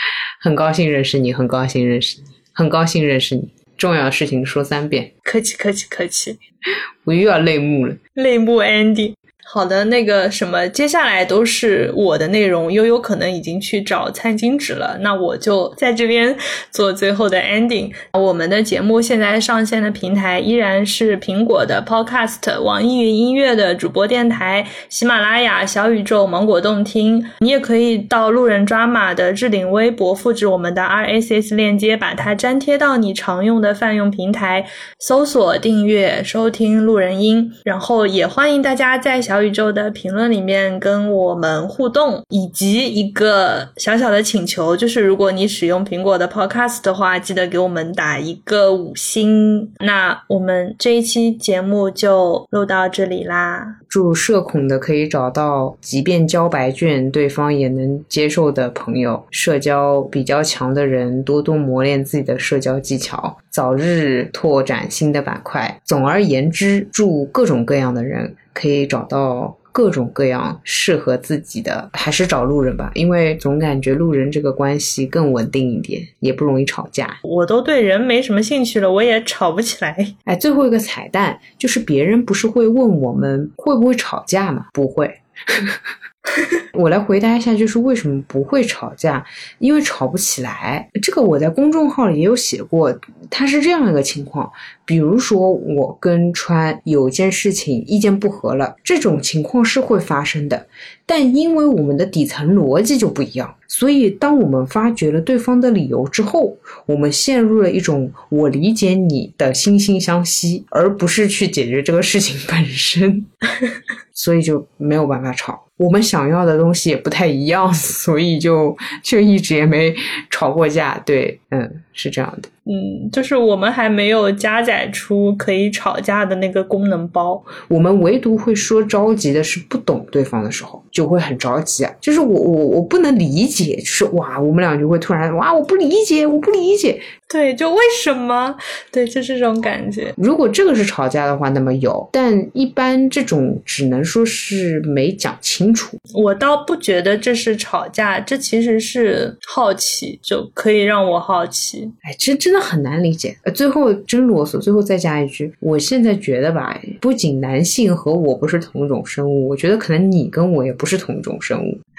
很高兴认识你，很高兴认识你，很高兴认识你。重要的事情说三遍，客气客气客气，我又要泪目了，泪目 Andy。好的，那个什么，接下来都是我的内容，悠悠可能已经去找餐巾纸了，那我就在这边做最后的 ending。我们的节目现在上线的平台依然是苹果的 Podcast、网易云音乐的主播电台、喜马拉雅、小宇宙、芒果动听。你也可以到路人抓马的置顶微博，复制我们的 RSS 链接，把它粘贴到你常用的泛用平台，搜索订阅收听路人音。然后也欢迎大家在小宇宙的评论里面跟我们互动，以及一个小小的请求，就是如果你使用苹果的 Podcast 的话，记得给我们打一个五星。那我们这一期节目就录到这里啦。祝社恐的可以找到，即便交白卷，对方也能接受的朋友；社交比较强的人，多多磨练自己的社交技巧，早日拓展新的板块。总而言之，祝各种各样的人可以找到。各种各样适合自己的，还是找路人吧，因为总感觉路人这个关系更稳定一点，也不容易吵架。我都对人没什么兴趣了，我也吵不起来。哎，最后一个彩蛋就是别人不是会问我们会不会吵架吗？不会。我来回答一下，就是为什么不会吵架？因为吵不起来。这个我在公众号里也有写过，它是这样一个情况。比如说，我跟川有件事情意见不合了，这种情况是会发生的。但因为我们的底层逻辑就不一样，所以当我们发觉了对方的理由之后，我们陷入了一种我理解你的惺惺相惜，而不是去解决这个事情本身，所以就没有办法吵。我们想要的东西也不太一样，所以就就一直也没吵过架。对，嗯，是这样的。嗯，就是我们还没有加载出可以吵架的那个功能包。我们唯独会说着急的是不懂对方的时候，就会很着急啊。就是我我我不能理解，就是哇，我们俩就会突然哇，我不理解，我不理解。对，就为什么？对，就是这种感觉。如果这个是吵架的话，那么有，但一般这种只能说是没讲清楚。我倒不觉得这是吵架，这其实是好奇，就可以让我好奇。哎，这真的。很难理解，呃，最后真啰嗦，最后再加一句，我现在觉得吧，不仅男性和我不是同一种生物，我觉得可能你跟我也不是同一种生物。